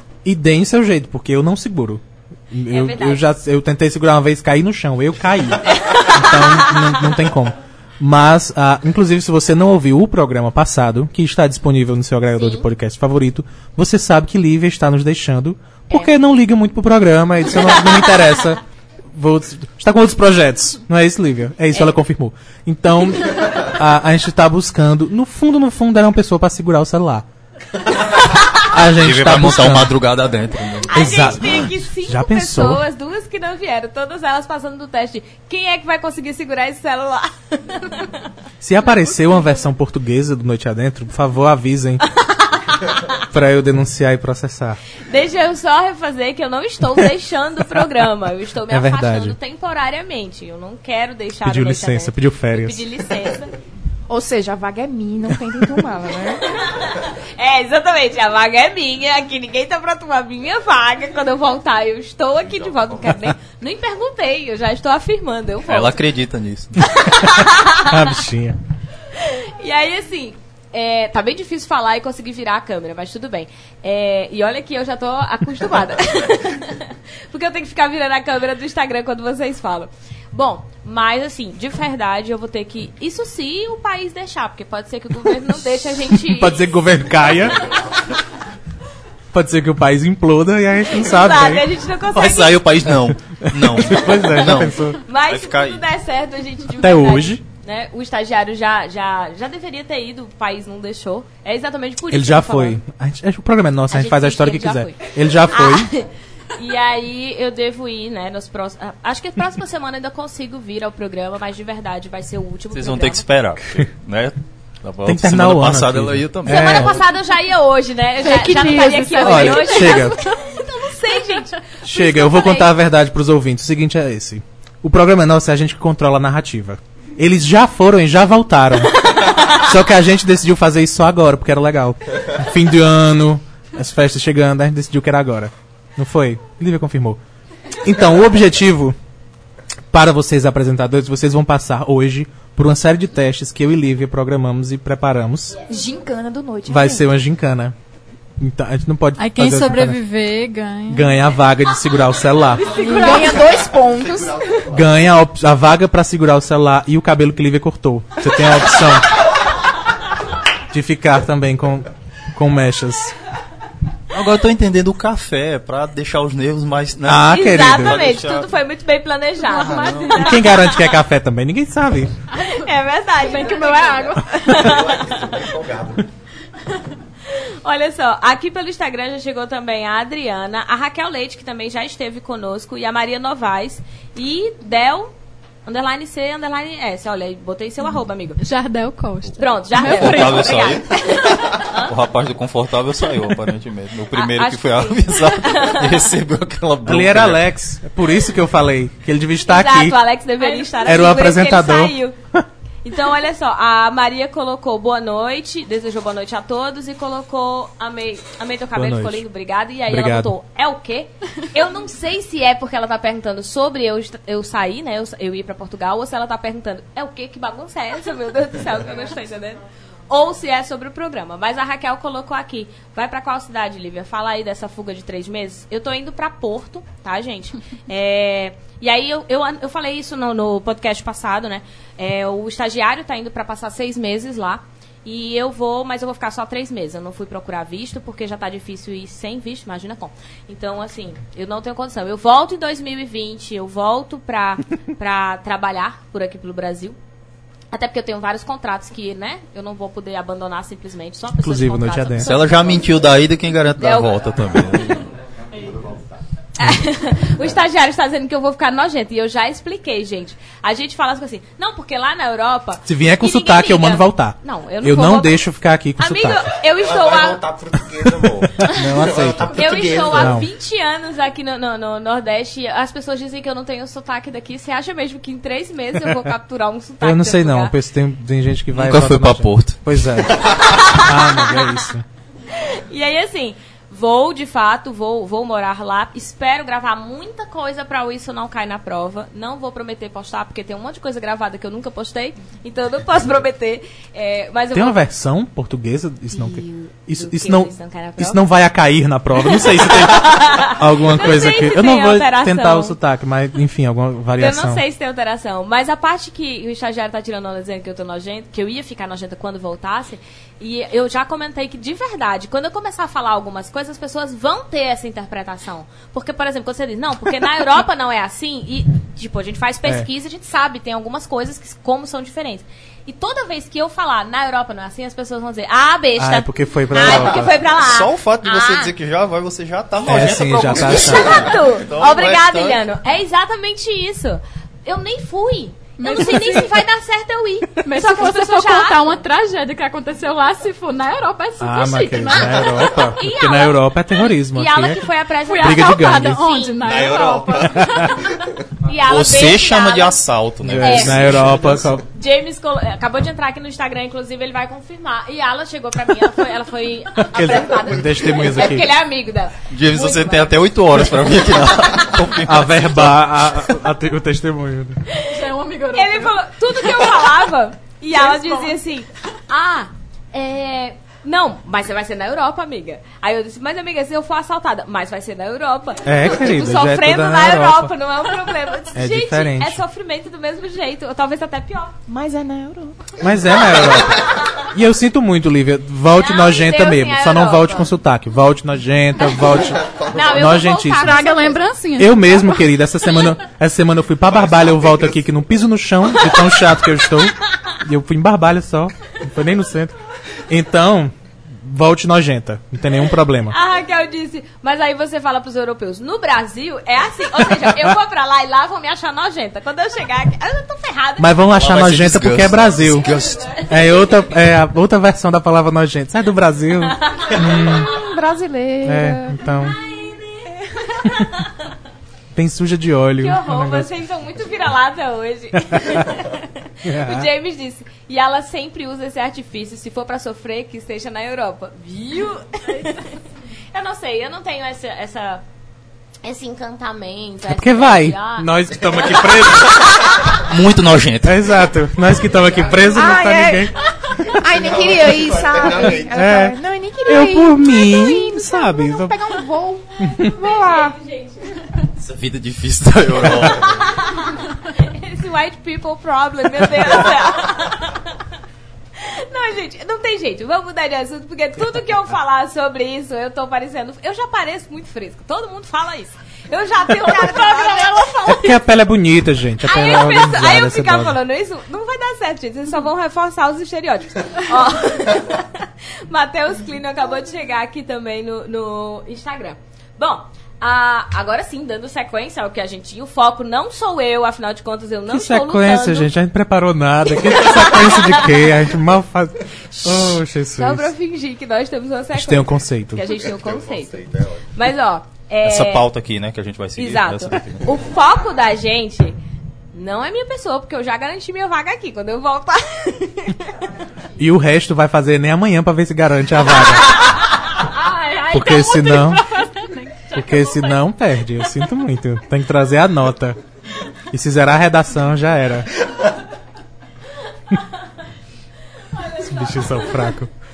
E deem seu jeito, porque eu não seguro. Eu, verdade. eu já eu tentei segurar uma vez, caí no chão, eu caí. então não, não tem como. Mas, ah, inclusive, se você não ouviu o programa passado, que está disponível no seu agregador de podcast favorito, você sabe que Lívia está nos deixando, porque não liga muito pro programa e disse, não, não me interessa. Vou, está com outros projetos. Não é isso, Lívia? É isso, ela confirmou. Então, a, a gente está buscando. No fundo, no fundo, era uma pessoa para segurar o celular. A gente tá Tive está pra montar um buscando. uma madrugada dentro. Né? A Exato. gente tem aqui cinco Já pensou? pessoas, duas que não vieram, todas elas passando do teste. Quem é que vai conseguir segurar esse celular? Se aparecer uma versão portuguesa do Noite Adentro, por favor, avisem. pra eu denunciar e processar. Deixa eu só refazer que eu não estou deixando o programa. Eu estou me É afastando verdade. temporariamente. Eu não quero deixar Pediu o Noite licença, Adentro. pediu férias. Pedi licença. Ou seja, a vaga é minha, não tentem tomá-la, né? É, exatamente. A vaga é minha. Aqui ninguém tá pra tomar minha vaga. Quando eu voltar, eu estou aqui de volta. Não quero nem. Nem perguntei. Eu já estou afirmando. Eu volto. Ela acredita nisso. Ah, bichinha. E aí, assim, é, tá bem difícil falar e conseguir virar a câmera, mas tudo bem. É, e olha que eu já tô acostumada. Porque eu tenho que ficar virando a câmera do Instagram quando vocês falam. Bom, mas assim, de verdade, eu vou ter que. Isso se o país deixar, porque pode ser que o governo não deixe a gente ir. Pode ser que o governo caia. Pode ser que o país imploda e a gente não sabe. né? Sabe, a hein? gente não Vai consegue. sair o país? Não. Não. Pois é, já Não. pensou? Vai Mas se ficar tudo aí. der certo, a gente de Até verdade, hoje. Né, o estagiário já, já, já deveria ter ido, o país não deixou. É exatamente por isso. Ele que eu já tô falando. foi. A gente- o programa é nosso, a gente, A gente faz a finge história que que ele quiser. já Ele já foi. Ah, e aí eu devo ir, né, nos próximos... ah, Acho que a próxima semana eu ainda consigo vir ao programa, mas de verdade vai ser o último Vocês vão programa. ter que esperar. porque, Né? Tem que terminar Semana o ano passada aqui. ela ia também. É. Semana passada eu já ia hoje, né? Eu já, Fake já não news, estaria aqui isso hoje. Olha, hoje. chega. então não sei, gente. Chega, eu vou contar a verdade pros ouvintes. O seguinte é esse. O programa é nosso, é a gente que controla a narrativa. Eles já foram e já voltaram. só que a gente decidiu fazer isso só agora, porque era legal. Fim de ano, as festas chegando, a gente decidiu que era agora. Não foi? Lívia confirmou. Então, o objetivo para vocês apresentadores, vocês vão passar hoje por uma série de testes que eu e Lívia programamos e preparamos. Gincana do noite. Vai ser uma gincana. Então, a gente não pode Aí quem fazer uma gincana. sobreviver ganha. ganha a vaga de segurar o celular. Ganha dois pontos. ganha a, op- a vaga pra segurar o celular e o cabelo que Lívia cortou. Você tem a opção de ficar também com, com mechas. Agora eu tô entendendo o café, pra deixar os nervos mais. né? Ah, querido. Exatamente, Pode deixar. tudo foi muito bem planejado. Mas E quem garante que é café também? Ninguém sabe. é verdade. Bem que o meu é água. Olha só, aqui pelo Instagram já chegou também a Adriana, a Raquel Leite, que também já esteve conosco, e a Maria Novaes, e Del, underline C, underline S. Olha, botei seu arroba, amigo. Jardel Costa. Pronto, já O confortável Obrigada. Tá saiu. O rapaz do confortável saiu, aparentemente. O primeiro Ah, que acho foi que avisado e recebeu aquela bronca. Ali era Alex. É por isso que eu falei que ele devia estar Exato, Tá aqui. o Alex deveria estar Era o aqui, por isso que ele apresentador. saiu. Então, olha só, a Maria colocou boa noite, desejou boa noite a todos e colocou amei, amei teu cabelo, Boa ficou noite. lindo, obrigada. E aí ela Obrigado. botou, é o quê? Eu não sei se é porque ela tá perguntando sobre eu, est- eu sair, né, eu, sa- eu ir pra Portugal, ou se ela tá perguntando, é o quê? Que bagunça é essa, meu Deus do céu, que eu não estou entendendo. Ou se é sobre o programa. Mas a Raquel colocou aqui. Vai pra qual cidade, Lívia? Fala aí dessa fuga de três meses. Eu tô indo pra Porto, tá, gente? É, e aí eu, eu, eu falei isso no, no podcast passado, né? É, o estagiário tá indo pra passar seis meses lá. E eu vou, mas eu vou ficar só três meses. Eu não fui procurar visto, porque já tá difícil ir sem visto, imagina como. Então, assim, eu não tenho condição. Eu volto em 2020, eu volto pra, pra trabalhar por aqui pelo Brasil. Até porque eu tenho vários contratos que, né, eu não vou poder abandonar simplesmente. Só uma pessoa de Inclusive, contrato, noite uma adentro. Se ela já mentiu da ida, quem garante da Del- volta também? né? O estagiário está dizendo que eu vou ficar nojento. E eu já expliquei, gente. A gente fala assim, não, porque lá na Europa. Se vier com E ninguém sotaque, eu liga. mando voltar. Não, eu eu não não, vou voltar. deixo ficar aqui com Amigo, sotaque. eu estou Ela vai a. voltar portuguesa, amor. Não aceito. Eu estou há Não. 20 anos aqui no, no- no Nordeste e as pessoas dizem que eu não tenho sotaque daqui. Você acha mesmo que em três meses eu vou capturar um sotaque? Eu não de sei outro não. lugar? Penso, tem, tem gente que vai. Nunca e volta foi pra na gente. Porto. Pois é. ah, amigo, é isso. E aí, assim, vou de fato, vou, vou morar lá. Espero gravar muita coisa pra o Isso Não Cai na Prova. Não vou prometer postar, porque tem um monte de coisa gravada que eu nunca postei. Então eu não posso prometer. É, mas eu Tem uma vou... versão portuguesa? Isso não, E- isso, do isso, que não, eles não caem na prova? isso não vai a cair na prova. Não sei se tem alguma Não coisa sei que. se Eu não tem vou alteração. tentar o sotaque, mas enfim, alguma Eu variação. não sei se tem alteração, mas a parte que o estagiário tá tirando onda dizendo que eu tô nojento, que eu ia ficar nojenta quando voltasse, e eu já comentei que de verdade, quando eu começar a falar algumas coisas, as pessoas vão ter essa interpretação. Porque, por exemplo, quando você diz, não, porque na Europa não é assim, e tipo, a gente faz É. pesquisa, a gente sabe, tem algumas coisas que como são diferentes. E toda vez que eu falar na Europa não é assim, as pessoas vão dizer, ah, besta. Ah, é porque foi pra Ah, é Europa. porque foi pra lá. Só o fato de você Ah, dizer que já vai, você já tá nojenta sim, pra já alguns tá lugares. achando. Exato! Então, não Obrigada, é tanto. Eliano. É exatamente isso. Eu nem fui. Eu não sei nem se vai dar certo eu ir. Mas Só se que as você for pessoas já contar acham. uma tragédia que aconteceu lá, se for na Europa, é super Ah, mas chique, querido, né? na Europa. E Porque aula? na Europa é terrorismo. E aqui ela é- que foi Fui apresentada. né? Briga de assaltada. gangues. Onde? Na, Na Europa. É Europa. E ela veio Você de chama de Dallas. assalto, né? É. Na Europa. só- James colo- acabou de entrar aqui no Instagram, inclusive, ele vai confirmar. E ela chegou pra mim, ela foi, ela foi Aqueles- apresentada. testemunhas É aqui. porque ele é amigo dela. James, Muito você bom. tem até 8 horas pra vir aqui na confirmar. é Averbar a- a- a- o testemunho. né? É um amigo europeu. Ele falou tudo que eu falava e ela dizia assim: Ah, é. Não, mas você vai ser na Europa, amiga. Aí eu disse, mas amiga, se eu for assaltada, mas vai ser na Europa. É, Tipo, querida, já é sofrendo toda na na Europa. Europa, não é um problema. Eu disse, É Gente, diferente. é sofrimento do mesmo jeito, ou talvez até pior. Mas é na Europa. Mas é na Europa. E eu sinto muito, Lívia. Volte Não, nojenta Deus, mesmo. minha Só não Europa. volte com sotaque. Volte nojenta, volte Não, eu nojentíssima. vou voltar. Traga lembrancinha. Eu mesmo, querida, essa semana, essa semana eu fui pra Barbalha, eu volto aqui que não piso no chão, de tão chato que eu estou. E eu fui em Barbalha só, não foi nem no centro. Então, volte nojenta, não tem nenhum problema. A Raquel disse, mas aí você fala pros europeus, no Brasil é assim. Ou seja, eu vou pra lá e lá vão me achar nojenta. Quando eu chegar aqui, eu tô ferrada. Mas vão achar vai ser nojenta desgosto. porque é Brasil. Desgosto. É outra, é a outra versão da palavra nojenta. Sai do Brasil. Brasileira. É, então. Tem suja de óleo. Que É horror, um negócio- vocês são muito vira-lata hoje. o James disse, e ela sempre usa esse artifício, se for pra sofrer, que esteja na Europa. Viu? eu não sei, eu não tenho essa, essa- esse encantamento. É porque vai. Não. Nós que estamos aqui presos. Muito nojento. É, exato. Nós que estamos aqui presos, não Ah, tá é. ninguém. Ai, nem queria ir, sabe? Ela É. fala, Não, eu nem queria Eu ir. por tá Tô mim, indo, sabe? Vamos pegar um voo. Vou lá. Essa vida difícil da Europa. Esse white people problem, meu Deus do céu. Não, gente, não tem jeito. Vamos mudar de assunto, porque tudo que eu falar sobre isso, eu tô parecendo. Eu já pareço muito fresca. Todo mundo fala isso. Eu já tenho cara ela É porque a pele é bonita, gente. A pele é Aí eu, penso, organizada, aí eu essa ficava base. falando isso, não vai dar certo, gente. Vocês só vão reforçar os estereótipos. Ó, Matheus Clino acabou de chegar aqui também no, no Instagram. Bom, ah, agora sim, dando sequência ao que a gente tinha, o foco não sou eu, afinal de contas, eu não Que estou sequência, lutando. gente? A gente preparou nada. Que sequência de quê? A gente mal faz. Oh, Jesus. Só pra fingir que nós temos uma A sequência. gente tem um conceito. Que a gente tem um conceito. Mas ó. É... Essa pauta aqui, né, que a gente vai seguir. Exato. essa daqui, né? O foco da gente não é minha pessoa, porque eu já garanti minha vaga aqui. Quando eu voltar. E o resto vai fazer nem amanhã pra ver se garante a vaga. ai, ai, tá Porque senão. Porque senão perde. Eu sinto muito. Tem que trazer a nota. E se zerar a redação, já era. Esse bicho são fraco.